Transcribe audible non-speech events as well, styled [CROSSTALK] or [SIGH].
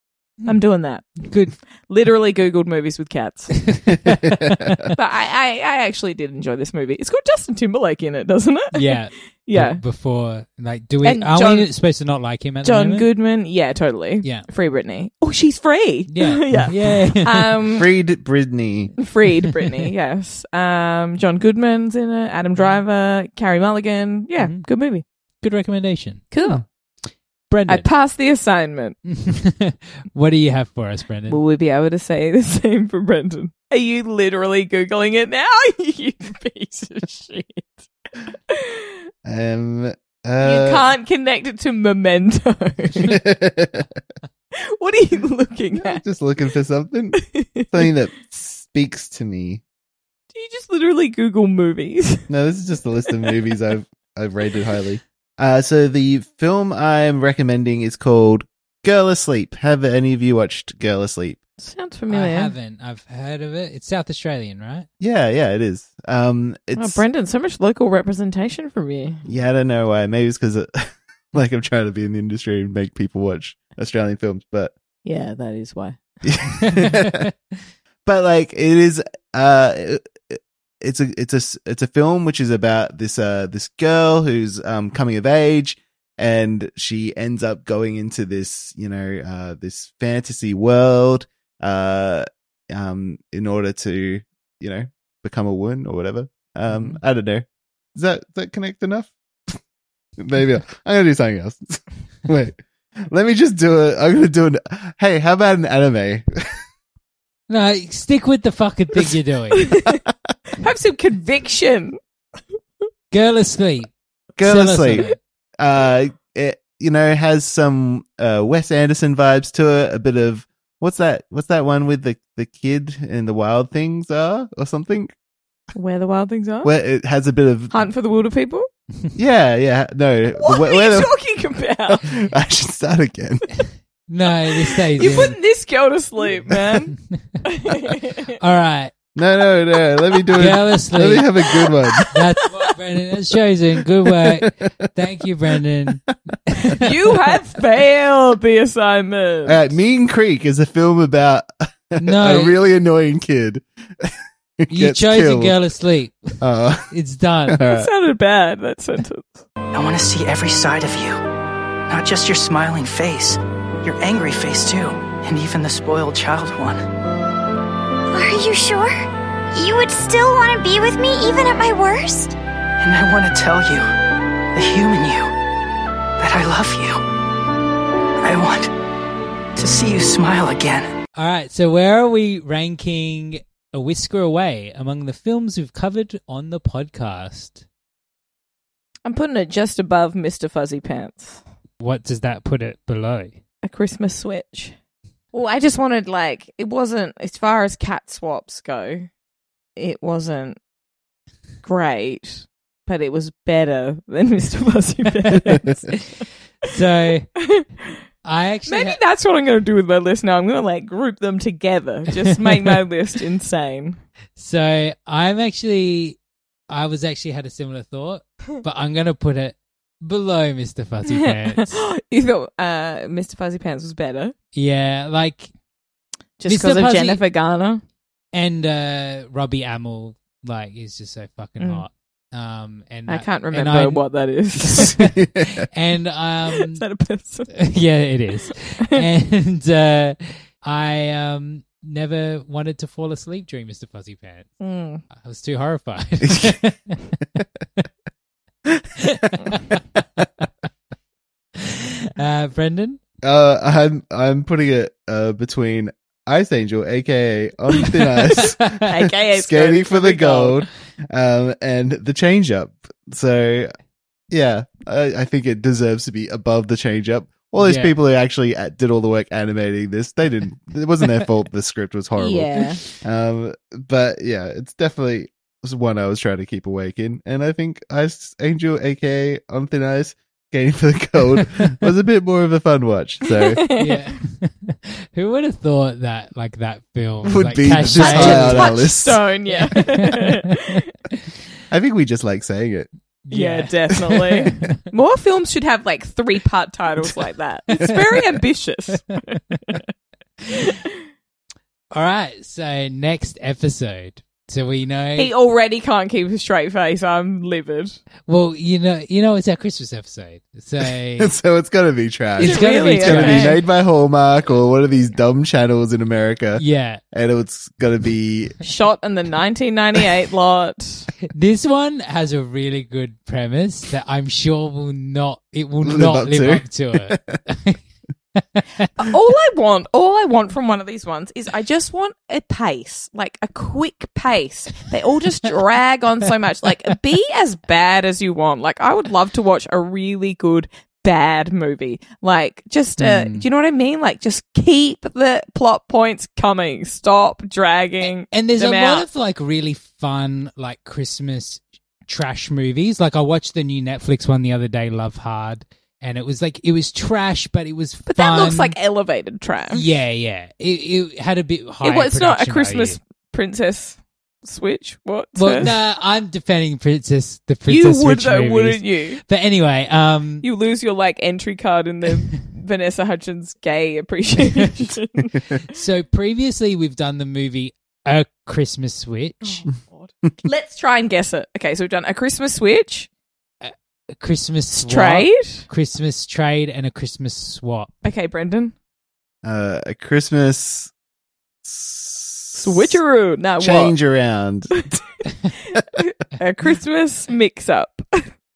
I'm doing that. [LAUGHS] Good. Literally Googled movies with cats. but I, I, I actually did enjoy this movie. It's got Justin Timberlake in it, doesn't it? Yeah. [LAUGHS] yeah. Be- Before, like, do we? And are John- we supposed to not like him at the John moment? Goodman. Yeah, totally. Yeah. Free Britney. Oh, she's free. Yeah. [LAUGHS] yeah. [LAUGHS] Um, Freed Britney. [LAUGHS] freed Britney. yes. Um, John Goodman's in it. Adam Driver. Carrie Mulligan. Yeah. Mm-hmm. Mhm. Good movie. Good recommendation, Cool. I Brendan. passed the assignment. [LAUGHS] what do you have for us, Brendan? Will we be able to say the [LAUGHS] same for Brendan? Are you literally googling it now? [LAUGHS] you piece of shit. Um, you uh, can't connect it to Memento. [LAUGHS] [LAUGHS] what are you looking I'm at? just looking for something, something that speaks to me. [LAUGHS] Do you just literally Google movies? [LAUGHS] No, this is just a list of movies I've I've rated highly. Uh, so the film I'm recommending is called Girl Asleep. Have any of you watched Girl Asleep? Sounds I familiar. haven't. I've heard of it. It's South Australian, [LAUGHS] right? [LAUGHS] Yeah, yeah, it is. Um, Oh, it's Brendan, so much local representation from you. yeah, I don't know why. Maybe it's because [LAUGHS] like I'm trying to be in the industry and make people watch Australian films, but [LAUGHS] Yeah, that is why. but like it is uh it- it's a it's a s- it's a film which is about this uh this girl who's um coming of age and she ends up going into this you know uh this fantasy world uh um in order to you know become a woman or whatever um i don't know does that does that connect enough [LAUGHS] maybe not. i'm gonna do something else [LAUGHS] wait let me just do it i'm gonna do an hey how about an anime No, stick with the fucking thing [LAUGHS] you're [LAUGHS] doing. Have some conviction. Girl asleep. Girl Sell us on Asleep. it. Uh, it, you know, has some uh, Wes Anderson vibes to it. A bit of what's that? What's that one with the the kid and the wild things are or something? Where the wild things are? Where it has a bit of Hunt for the wilder people? yeah, yeah. No, What where- are where you the- talking [LAUGHS] about? I should start again. No, this stays You're in. putting this girl to sleep, [LAUGHS] man. [LAUGHS] [LAUGHS] All right, No, no, no. Let me do Girl it. [LAUGHS] Let me asleep. have a good one. That's what Brendan has chosen. Good work. Thank you, [LAUGHS] Brendan. you have failed the assignment. All right, Uh, Mean Creek is a film about [LAUGHS] No. a really annoying kid. who You gets chose killed. a girl asleep. Uh, It's done. all that right. sounded bad, that sentence. I want to see every side of you. Not just your smiling face, your angry face too, and even the spoiled child one. Are you sure? You would still want to be with me even at my worst? And I want to tell you, the human you, that I love you. I want to see you smile again. All right, so where are we ranking A Whisker Away among the films we've covered on the podcast? I'm putting it just above Mr. Fuzzy Pants. What does that put it below? a Christmas switch. Well, I just wanted like it wasn't as far as cat swaps go, it wasn't great, but it was better than [LAUGHS] Mr. Fuzzy Pants. [LAUGHS] So I [LAUGHS] actually Maybe ha- that's what I'm going to do with my list now. I'm going to like group them together, just make my [LAUGHS] list insane. so I'm actually I was actually had a similar thought, but I'm gonna put it below Mr. [LAUGHS] Fuzzy Pants. you thought uh, Mr. Fuzzy Pants was better yeah, like just Mr. because of Fuzzy- Jennifer Garner. and uh Robbie Amell like is just so fucking Mm. hot. Um and I can't and remember I- what [LAUGHS] that [LAUGHS] is. [LAUGHS] and um is that a person? [LAUGHS] yeah, it [LAUGHS] is. And uh I um never wanted to fall asleep during Mr. Fuzzy Pants. Mm. I was too [LAUGHS] horrified. [LAUGHS] uh, Brendan? Uh, I'm I'm putting it uh, between Ice Angel, aka On [LAUGHS] Thin Ice, [LAUGHS] AKA Skating for the Gold, um, and the Change Up. So, yeah, I, I think it deserves to be above the Change Up. All these Yeah. people who actually uh, did all the work animating this, they didn't. It wasn't their fault. The script was horrible. Yeah. Um, but yeah, it's definitely was one I was trying to keep awake in, and I think Ice Angel, aka On Thin Ice, Skating for the Gold, was a bit more of a fun watch. So. Yeah. [LAUGHS] Who would have thought that, like, that film Would like, be cachet- just high [LAUGHS] on our list. Stone, yeah. [LAUGHS] yeah. I think we just like saying it. definitely. [LAUGHS] More films should have like three part titles like that. It's very ambitious. All right. So, next episode. So we know. He already can't keep a straight face. I'm livid. well, you know, you know, it's our Christmas episode. So [LAUGHS] it's [LAUGHS] so it's gonna be trash. Is It's it gonna really? be gonna be Okay. made by Hallmark or one of these dumb channels in America. yeah. And it's gonna be Shot in the 1998 lot. This one has a really good premise that I'm sure will not. It will Live not up live to. up to [LAUGHS] it. all I want, all I want from one of these ones is I just want a pace, like a quick pace. They all just drag on so much. Like, be as bad as you want. Like, I would love to watch a really good bad movie. Like, just, uh, Hmm. do you know what I mean? Like, just keep the plot points coming. Stop dragging. And there's a them lot out. of like really fun like Christmas trash movies. Like I watched the new Netflix one the other day, Love Hard, and it was like it was trash, but it was. but that looks fun. like elevated trash. Yeah, yeah. It, it had a bit higher. It, well, it's not a production Christmas value. princess switch. What? [LAUGHS] Well, no, I'm defending Princess the you Princess would Switch though, movies. wouldn't you? But anyway, um, you lose your like entry card in [LAUGHS] the Vanessa Hutchins gay appreciation. so previously we've done the movie A Christmas Switch, Oh. Oh, Let's try and guess it. Okay, so we've done a Christmas switch, a Christmas swap, trade. Christmas trade, and a Christmas swap. Okay, Brendan. uh, a Christmas s- Switcheroo. Now change around. [LAUGHS] what? A Christmas mix [LAUGHS] up.